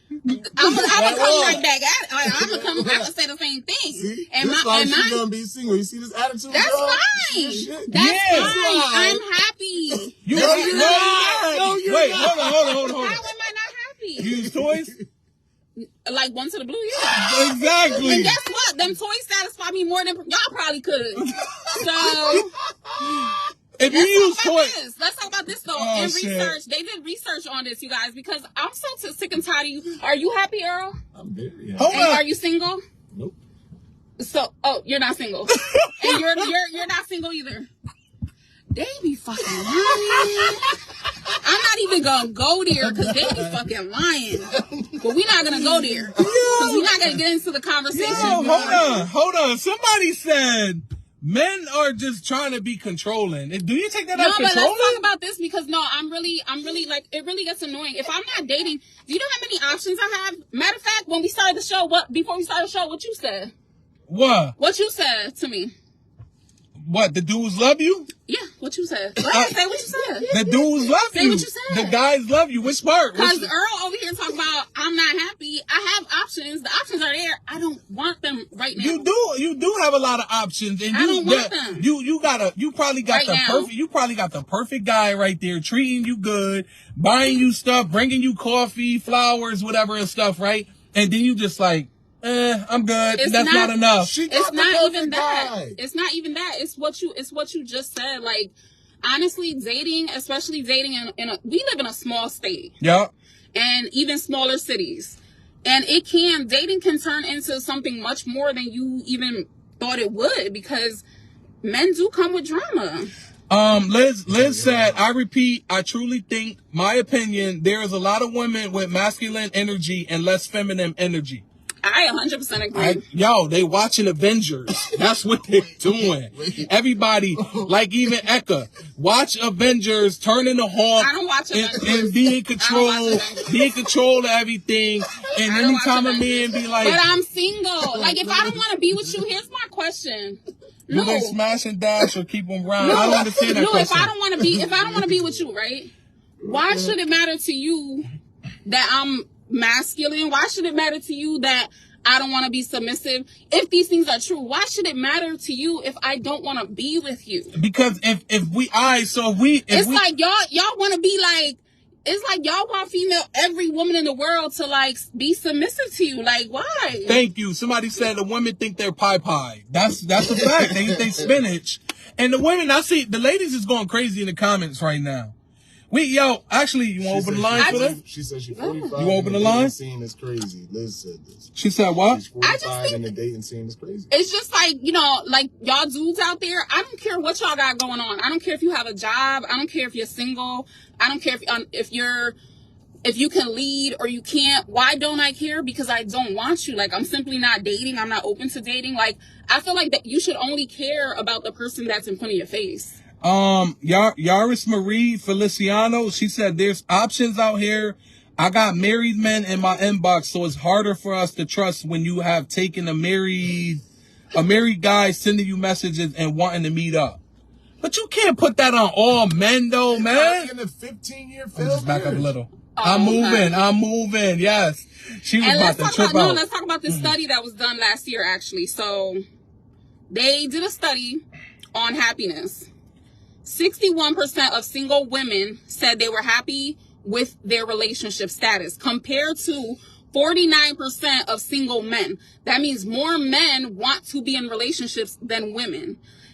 Mm-hmm. I'm gonna I'm gonna come right back at it. Like, I'm gonna come. I'm gonna say the same thing. See, and this my why and she my. gonna be single. You see this attitude? That's girl? fine. Shit. That's Yeah. fine. Why? I'm happy. You No, are you're not. not. No, you're Wait, not. hold on, hold on, hold on, How am I hold on. not happy? You use toys? like one to the blue, yeah. And Exactly. guess what? Them toys satisfy me more than y'all probably could. So If you let's use talk about toys, this. Let's talk about this though. Oh, in shit. research, they did research on this, you guys, because I'm so t- sick and tired of you. Are you happy, Earl? I'm very Hold happy. And up. are you single? Nope. So, oh, you're not single, and you're you're you're not single either. They be fucking lying. I'm not even gonna go there because they be fucking lying. But we're not gonna go there because we're not gonna get into the conversation. Yo, hold on, hold on. Somebody said men are just trying to be controlling. Do you take that No, as but let's talk controlling? about this because no, I'm really, I'm really like it really gets annoying. If I'm not dating, do you know how many options I have? Matter of fact, when we started the show, what before we started the show, what you said, What? what you said to me, What? The dudes love you? yeah, what you said. Go ahead, say what you said. The dudes love Say you. what you said. The guys love you. Which part? Cause Which, Earl over here talking about I'm not happy. I have options. The options are there. I don't want them right now. you do you do have a lot of options and I you don't want the- them. you you got a you probably got Right the now. perfect you probably got the perfect guy right there treating you good, buying you stuff, bringing you coffee, flowers, whatever and stuff, right? And then you just like, eh, I'm good. It's That's not, not- enough. She got It's the not even perfect that. guy. It's not even that. It's what you. It's what you just said. Like honestly, dating, especially dating in, in a, we live in a small state. Yup. and even smaller cities. And it can dating can turn into something much more than you even thought it would because men do come with drama. Um, Liz, Liz said, I repeat, I truly think, my opinion, there is a lot of women with masculine energy and less feminine energy. I 100% agree. I, yo, they watching Avengers. That's what they're doing. Everybody, like even Eka, watch Avengers, turning the horn I don't watch and, Avengers. and be in I don't control, watch Avengers. be in control of everything. And I don't watch anytime a man Avengers. be but like, I'm single. Like if I don't want to be with you, here's my question. do No. they smash and dash or keep them round? I don't understand that no, if question. I don't want to be if I don't want to be with you, right? Why should it matter to you that I'm masculine? Why should it matter to you that I don't want to be submissive? If these things are true, why should it matter to you if I don't want to be with you? because if, if we, I, so if we, if it's we, like y'all y'all want to be like it's like y'all want female every woman in the world to like be submissive to you. Like why? Thank you. Somebody said the women think they're pie pie. That's that's a fact. they think spinach. And the women, I see the ladies is going crazy in the comments right now. We yo, actually, you She want to open said the line she- for them? She said she's 45. You open the and line? dating Scene is crazy. Liz said this. She said what? She's I just 45 think- and the dating scene is crazy. it's just like you know like y'all dudes out there i don't care what y'all got going on i don't care if you have a job i don't care if you're single i don't care if, um, if you're if you can lead or you can't why don't i care because i don't want you like i'm simply not dating i'm not open to dating like i feel like that you should only care about the person that's in front of your face Um, Yar- Yaris Marie Feliciano. She said there's options out here. I got married men in my inbox, so it's harder for us to trust when you have taken a married a married guy sending you messages and wanting to meet up. But you can't put that on all men though, man. In the 15 year Let me just back up a little. Oh, I'm moving. okay. I'm moving. Yes. She was and about let's to talk trip about no out. Mm-hmm. let's talk about this study that was done last year actually so they did a study on happiness 61% of single women said they were happy with their relationship status compared to 49% of single men that means more men want to be in relationships than women